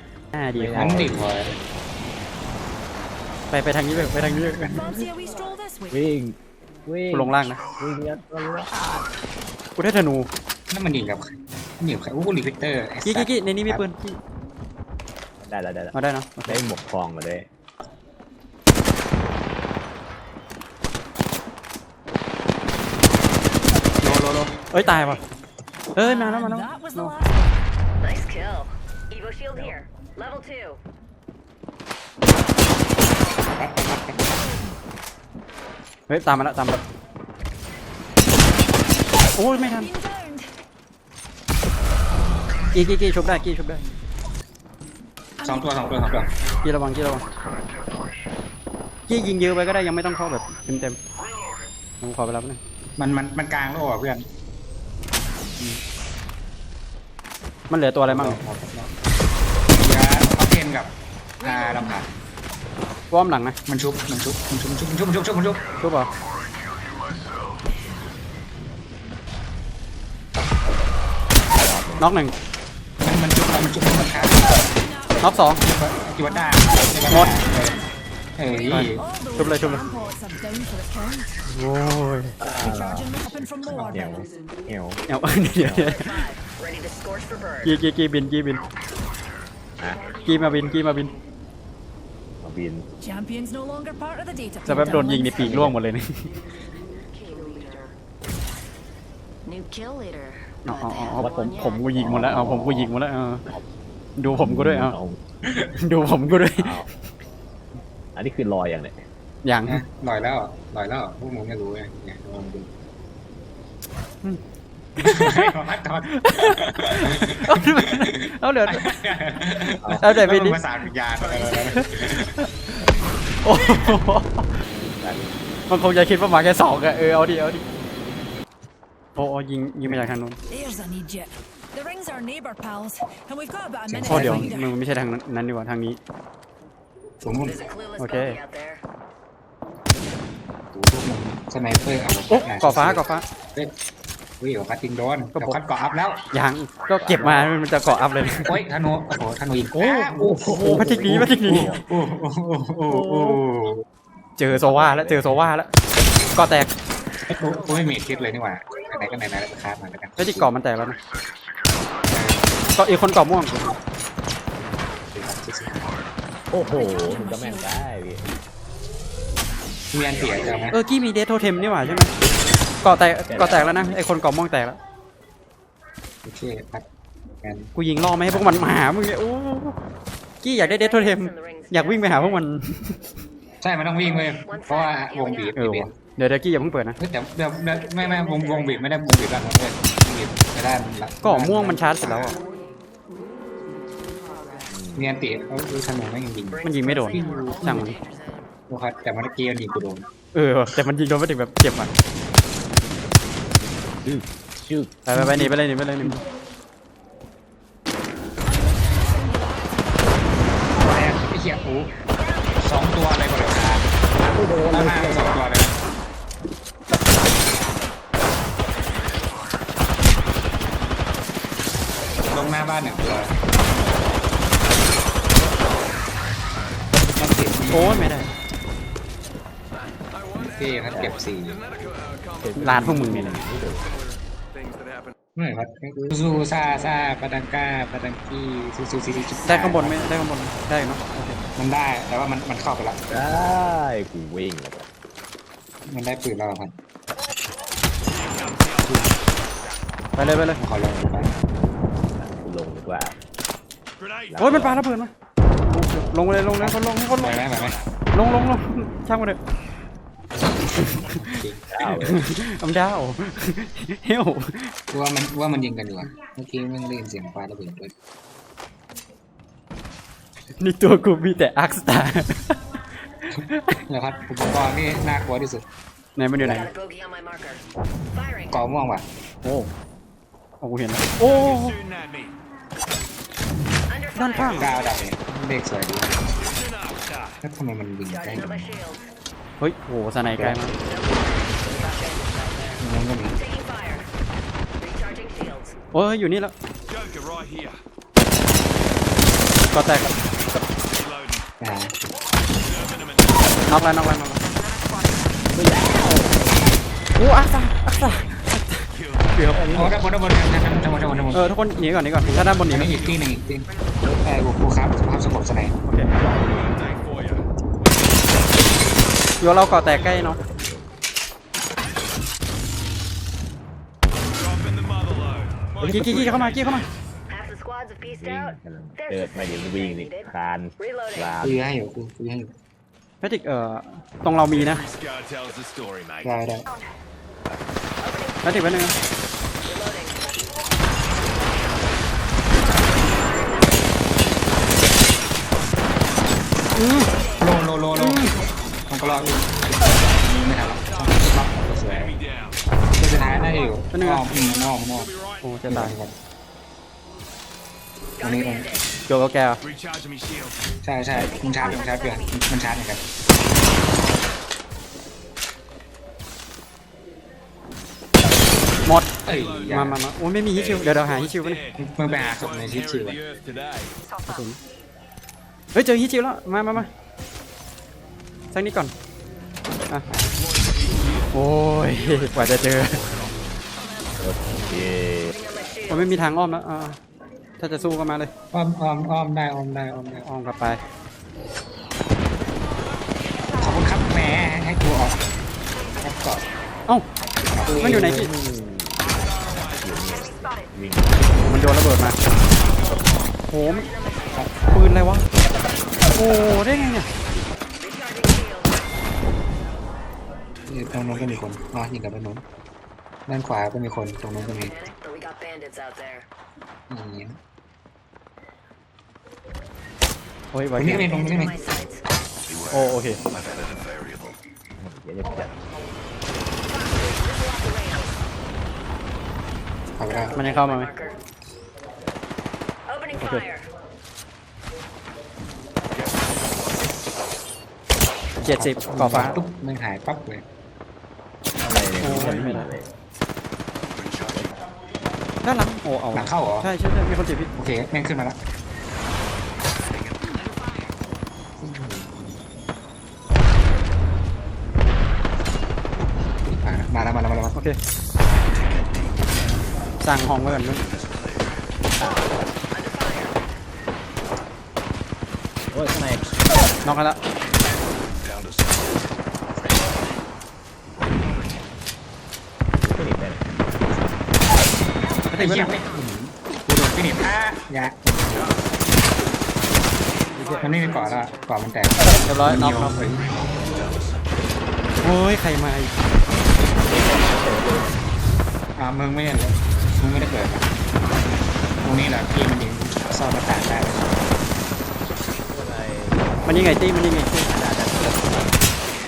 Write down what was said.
น่าดีงั้นดิพอไปไปทางนี้ไปไปทางนี้ Fancy a wee stroll this way? วิ่งวิ่งกูลงล่างนะวิ่งเนี้ยลงล่างกูได้ธนูนั่นมันยิงกับมันยิงกับใครอู้รีพิเตอร์กี้กี้กี้ในนี้มีปืนกี้ได้แล้วได้แล้วมาได้เนาะได้หมวกทองมาด้วยโลโลโลเอ้ยตายว่ะเอ้ยมาแล้วมาแล้ว That was the last. Nice kill. Evo shield here. Level two. เฮ้ยตามมาแล้วตามมาแล้วโอ้ยไม่ทัน Been down. กี้กี้กี้ชุบได้กี้ชุบได้สองตัวสองตัวสองตัวกี้ระวังกี้ระวังกี้ยิงเยอะไปก็ได้ยังไม่ต้องเข้าแบบเต็มเต็มๆผมขอไปรับหนึงมันมันมันกลางแล้วอะเพื่อนมันเหลือตัวอะไรบ้าง เหลือเอาเท นกับอ่าลำบากว่อมหลังนะมันชุบมันชุบมันชุบมันชุบมันชุบมันชุบมันชุบชุบเหรอน็อกหนึ่งมันมันชุบมันชุบมันค้าน็อกสองจิวัตด้าหมดเอ้ย All Chụp lại, those chụp lại. ramparts are down for the count. โอ้ย Recharging my weapon from more. เหนียวเหนียวเอาเดี๋ยวเดี๋ยว Five. Ready to scorch for bird. กี้กี้กี้บินกี้บิน อะกี้มาบินกี้มาบินมาบิน Champions no longer part of the data. จะแบบโดนยิงในปีกร่วงหมดเลยนะ Kill leader. New kill leader. อ๋อ But อ๋อ they อ๋อ haven't ผม won ผม yet. กูยิงหมดแล้วเอาผมกูยิงหมดแล้วเออดูผมกูด้วยเอาดูผมกูด้วยอ้าวอันนี้คือลอยอย่างเนี่ยอย่าง นะลอยแล้วลอยแล้วพวกมึงไม่รู้ไงเนี่ยลองดู พัดทอดเอาเดี๋ยวเอาเดี๋ยวไปดิภาษาวิญญาณอะไรนะโอ้โหมันคงจะคิดว่ามาแค่สองอะเออเอาดิเอาดิโอ้โอ้ยิงยิงมาจากทางนู้น There's an Egypt. The ring's our neighbour, pals, and we've got about a minute โอ้ to เดี๋ยว find มัน her. ไม่ใช่ทางนั้นดีกว่าทางนี้ผมมึง There's a clueless Okay. bogey out there. ดูพวกมึงสไนเปอร์เอาโอ้ก่อฟ้าก่อฟ้าเฮ้ย เฮ้ยเดี๋ยวพัดจริงโดนก็เดี๋ยผมวพัดเกาะอัพแล้ว ยังก็เก็บมามันจะเกาะอัพเลยโอ้ยธนูโอ้โหธนูอีกโอ้าโอ้โหโหพัทิกหนีพัทิกหนีโอ้โหโอ้โหโอ้โหโอ้โหเจอโซว่าแล้วเจอโซว่าแล้วก็แตกกูกูไม่มีคิดเลยนี่หว่าไหนๆก็ไหนๆแล้วคาดมาแล้วกันแล้วที่เกาะมันแตกแล้วนะก็อีกคนเกาะม่วงโอ้โหมันก็แม่นได้พี่มีอันเสียจังไหมเออกี้มีเดทโทเทมนี่หว่าใช่ไหม เกาะแตกเกาะแตกแล้วนะไอคนเกาะม่วงแตกแล้วโอเคพัดกันกูยิงล่อไม่ให้พวกมันมาหามึงเนี่ยโอ้กี้อยากได้เดทโทเทมอยากวิ่งไปหาพวกมันใช่มันต้องวิ่งเลยเพราะว่าวงบีบเออบีบว่ะเดี๋ยวเดี๋ยวกี้อย่าเพิ่งเปิดนะเฮ้ยแต่เดี๋ยวเดี๋ยวไม่ไม่วงวงบีบไม่ได้วงบีบแล้วนะเว้ยบีบไม่ได้มันละเกาะม่วงมันชาร์จเสร็จแล้วอะเนียนตีเขาดูธนูไม่ยิงมันยิงไม่โดนช่างมันดูครับแต่มันเมื่อกี้มันยิงกูโดนเออแต่มันยิงโดนไม่ถึงแบบเจ็บอะชื่อ ไปไปไปหนีไปเลยหนีไปเลยหนีแรงไอ้เหี้ยโอ้สองตัวอะไรก็เลยครับแล้วมาสองตัวเลยลงหน้าบ้านหนึ่งตัวต้องติดโอ้ยไม่ได้พี่ครับเก็บสี่ ร้านพวกมึงเนี่ยนะ Things that happen. ไม่ครับซูซาซาปาดังก้าปาดังกี้ซูซูซีซีได้ข้างบนไหมได้ข้างบนได้เนาะโอเคมันได้แต่ว่ามันมันเข้าไปละได้กูวิ่งแล้วก็มันได้ปืนแล้วครับไปเลยไปเลยขอลองดูบ้างกูลงดีกว่า Grenade. โอ้ยมันปาระเบิดมาลงไปเลยลงเลยคนลงให้คนไหลวงไหมไหวไหมลงลงลงช่างมันเถอะเก้าเลย อำดาวเฮ้ยว่ามันว่ามันยิงกันอยู่อะเมื่อกี้มันได้ยินเสียงปาระเบิดด้วยนี่ตัวกูมีแต่อาร์คสตาร์นะครับอุปกรณ์ที่น่ากลัวที่สุดไหนมันอยู่ไหน Got a bogey on my marker. Firing. กอม่วงว่ะโอ้โอ้กูเห็นแล้วโอ้ Shooting at me. Under ด้าน fire. ข้างดาวดับเนี่ยเลขสวยดี Enough. แล้วทำไมมันยิงได้ Charging on my shield. เฮ้ยโหสไนไกลมากมันก็มี Taking fire. Recharging shields. โอ้ยอยู่นี่แล้ว Joker right here. ก็แตก Reloading. นะฮะน็อกแล้วน็อกแล้วน็อกแล้วโอ้อาร์คสตาร์อาร์คสตาร์เกือบโอ้ด้านบนด้านบนด้านบนด้านบนด้านบนด้านบนเออทุกคนหนีก่อนหนีก่อนถ้าด้านบนหนีอันไม่นี้อีกที่หนึ่งอีกที่หนึ่งเออกูครับสภาพสงบสนโอเค Take for you. โยเราก่อแตกใกล้เนาะ Dropping the mother load. กี้กี้กี้เข้ามากี้เข้ามา Half the squads have pieced วิ่ง out. กำลังเดินไม่ได้วิ่งนี่คลานคลานคุยให้อยู่กูคุยให้อยู่แพทริกเอ่อตรงเรามีนะ Scar tells the story, mate. ได้ได้แพทริกแป๊บนึงนะ อมอืมมันอ้อมมันอ้อมโอ้จะตายตรงนี้ตรงนี้โจกับแกว Recharging me shield. ใช่ใช่มันชาร์จมันชาร์จเปลี่ยนมันชาร์จเหมือนกันหมด เอ้ยอย่มามามาโอ้ยไม่มีฮิชิวเดี๋ยวเราหาฮิชิวกัน Dead. มึงไปหาศ So พ I ในชิปชิว inherited the earth today. เฮ้ยเจอฮิชิวแล้วมามามาสักนิดก่อนอะโอ้ยกว่าจะเจอ เย้มันไม่มีทางอ้อมแล้วอ่าถ้าจะสู้ก็มาเลย อ้อมอ้อมอ้อมได้อ้อมได้อ้อมได้อ้อมกลับไป ขอบคุณครับแหมให้กูออกครับก่อนเอ้า มันอยู่ไหนพี่ วิ่งมันโดนระเบิดมาโหมันปืนอะไรวะ โอ้ได้ไงเนี่ยนี่ตรงนู้นก็มีคนอ๋อยิงกับด้านนู้น ด้านขวาก็มีคนตรงนู้นก็มี But we got bandits out there. อย่างนี้โอ้ยตไว้รงนี้ก็มีตรงนี้ก็มี My sights. โอ้โอเคเดี๋ยวจะจัดเข้าไปได้มันยังเข้ามาไหม Marker. Opening Okay. fire. เจ็ดสิบก่อฟ้าตุ๊บมันหายปั๊บเลยอะไรเนี่ยโอ้ยไม่ได้เลย ด้านหลังโอ้เอาหลังเข้าเหรอ ใช่ใช่ใช่มีคนเจ็บพี่โอเคแม่งขึ้นมาแล้วอะมาแล้วมาแล้วมาแล้วมาแล้วโอเคสั่งห้องไว้ก่อนนู้นโอ้ยข้างในน็อกกันแล้ว ไม่ติดเลย ไอ้เหี้ยไม่อื้อหือกูโดนฟินิชอะยะมันไม่มีเกาะแล้วอะเกาะมันแตกเรียบร้อยน็อกน็อกเฮ้ยโอ้ยใครมาอีกอ่ามึงไม่เห็นเลยมึงไม่ได้เกิดอะตรงนี้แหละพี่มันยิงซ่อนหน้าต่างได้เลยมันยังไงตี้มันยังไงตี้